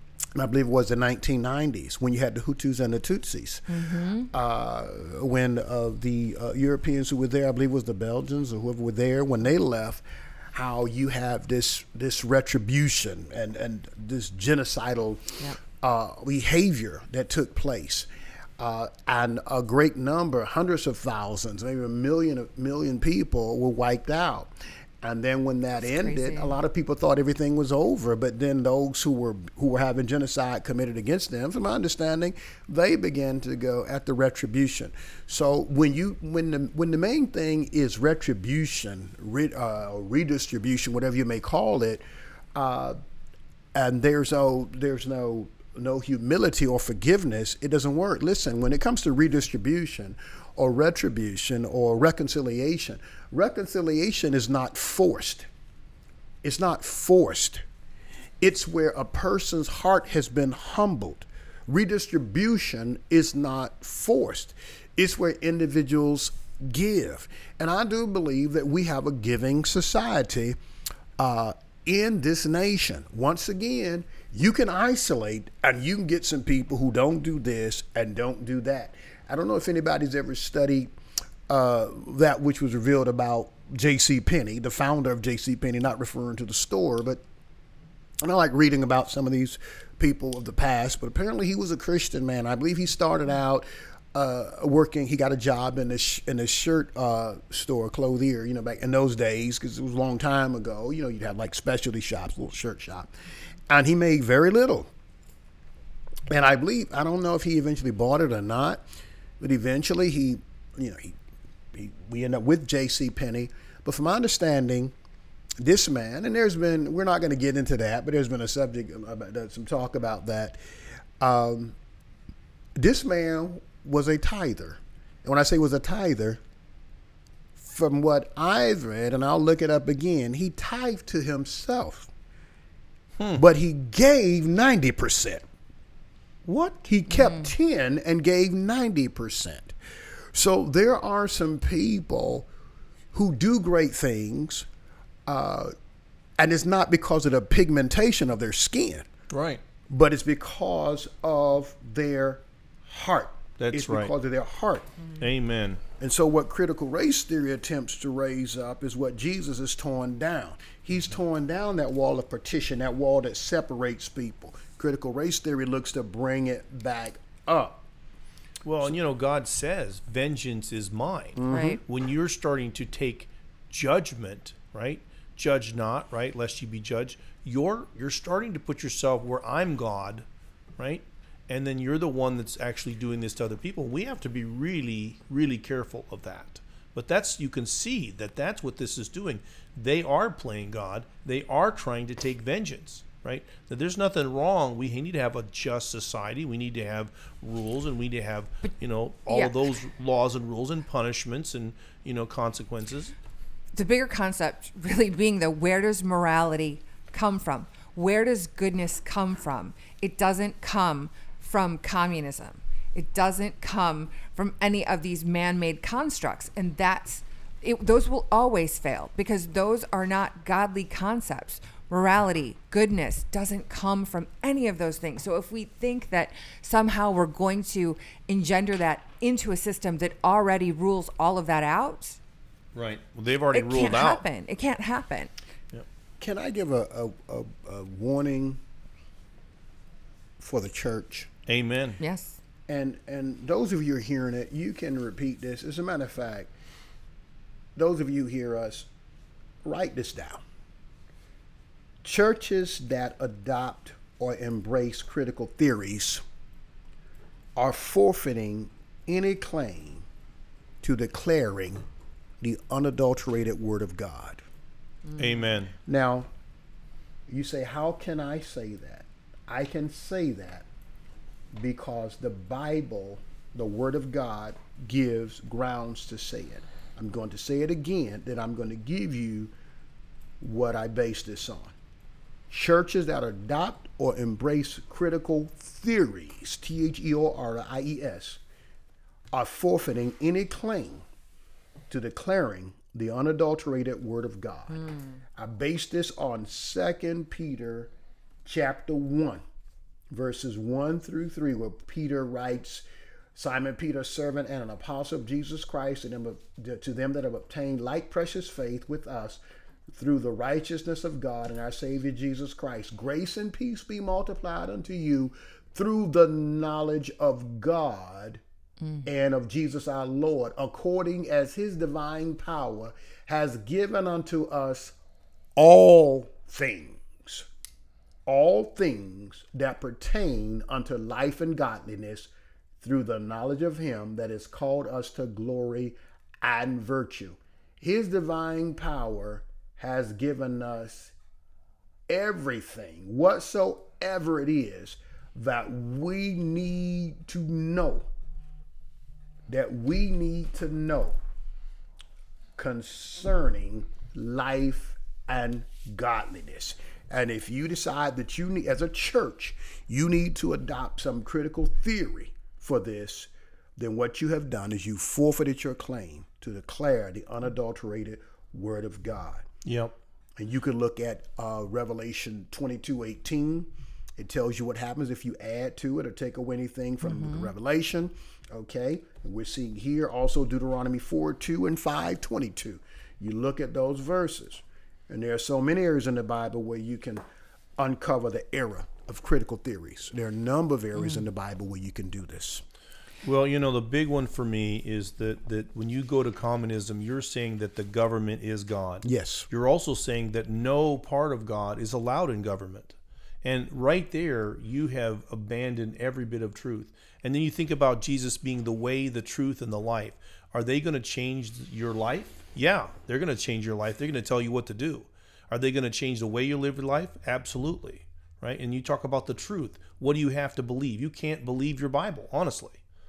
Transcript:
and I believe it was the 1990s when you had the Hutus and the Tutsis. Uh, when uh, the uh, Europeans who were there, I believe it was the Belgians or whoever were there, when they left, how you have this this retribution and and this genocidal Yep. uh, behavior that took place. Uh, and a great number, hundreds of thousands, maybe a million a million people were wiped out. And then when that ended, crazy. a lot of people thought everything was over. But then those who were who were having genocide committed against them, from my understanding, they began to go at the retribution. So when you when the when the main thing is retribution, re, uh, redistribution, whatever you may call it, uh, and there's no there's no no humility or forgiveness, it doesn't work. Listen, when it comes to redistribution or retribution or reconciliation, reconciliation is not forced. It's not forced. It's where a person's heart has been humbled. Redistribution is not forced. It's where individuals give. And I do believe that we have a giving society uh, in this nation. Once again, you can isolate and you can get some people who don't do this and don't do that. I don't know if anybody's ever studied uh, that which was revealed about J.C. Penney, the founder of J.C. Penney, not referring to the store, but and I like reading about some of these people of the past, but apparently he was a Christian man. I believe he started out uh, working. He got a job in a sh- in a shirt uh, store, clothier. You know, back in those days, because it was a long time ago. You know, you'd have like specialty shops, little shirt shop, and he made very little. And I believe I don't know if he eventually bought it or not, but eventually he, you know, he, he we end up with J.C. Penney. But from my understanding, this man, and there's been, we're not going to get into that, but there's been a subject, about, some talk about that. Um, this man was a tither. And when I say was a tither, from what I've read, and I'll look it up again, he tithed to himself, but he gave 90%. What? He kept mm. 10 and gave 90%. So there are some people who do great things, uh, and it's not because of the pigmentation of their skin, Right. but it's because of their heart. That's it's right. because of their heart. Mm-hmm. Amen. And so, what critical race theory attempts to raise up is what Jesus has torn down. He's mm-hmm. torn down that wall of partition, that wall that separates people. Critical race theory looks to bring it back up. Well, and you know, God says, "Vengeance is mine." Mm-hmm. Right. When you're starting to take judgment, right? Judge not, right? Lest you be judged. You're you're starting to put yourself where I'm God, right? And then you're the one that's actually doing this to other people. We have to be really, really careful of that. But that's you can see that that's what this is doing. They are playing God. They are trying to take vengeance, right? That there's nothing wrong. We need to have a just society. We need to have rules, and we need to have you know all yeah. those laws and rules and punishments and you know consequences. the bigger concept really being the where does morality come from? Where does goodness come from? It doesn't come from communism. It doesn't come from any of these man-made constructs, and that's it, those will always fail because those are not godly concepts. Morality, goodness doesn't come from any of those things. So if we think that somehow we're going to engender that into a system that already rules all of that out, Right. Well, they've already ruled out. it ruled can't out. happen. It can't happen. Can I give a, a, a, a warning for the church? Amen. Yes. And and those of you who are hearing it, you can repeat this. As a matter of fact, those of you who hear us, write this down. Churches that adopt or embrace critical theories are forfeiting any claim to declaring the unadulterated word of God. Mm. Amen. Now, you say, How can I say that? I can say that because the Bible, the Word of God, gives grounds to say it. I'm going to say it again, then I'm going to give you what I base this on. Churches that adopt or embrace critical theories, T H E O R I E S, are forfeiting any claim to declaring the unadulterated word of God. Hmm. I base this on 2 Peter chapter 1, verses 1 through 3, where Peter writes, Simon Peter, servant and an apostle of Jesus Christ, and to them that have obtained like precious faith with us through the righteousness of God and our Savior Jesus Christ. Grace and peace be multiplied unto you through the knowledge of God and of Jesus our Lord, according as his divine power has given unto us all things, all things that pertain unto life and godliness through the knowledge of him that has called us to glory and virtue. His divine power has given us everything, whatsoever it is, that we need to know that we need to know concerning life and godliness. And if you decide that you need, as a church, you need to adopt some critical theory for this, then what you have done is you forfeited your claim to declare the unadulterated word of God. Yep. And you can look at uh, Revelation 22 18. It tells you what happens if you add to it or take away anything from Revelation. Okay. And we're seeing here also Deuteronomy 4 2 and 5 22. You look at those verses, and there are so many areas in the Bible where you can uncover the error of critical theories. There are a number of areas in the Bible where you can do this. Well, you know, the big one for me is that, that when you go to communism, you're saying that the government is God. Yes. You're also saying that no part of God is allowed in government. And right there, you have abandoned every bit of truth. And then you think about Jesus being the way, the truth, and the life. Are they going to change your life? Yeah, they're going to change your life. They're going to tell you what to do. Are they going to change the way you live your life? Absolutely. Right? And you talk about the truth. What do you have to believe? You can't believe your Bible, honestly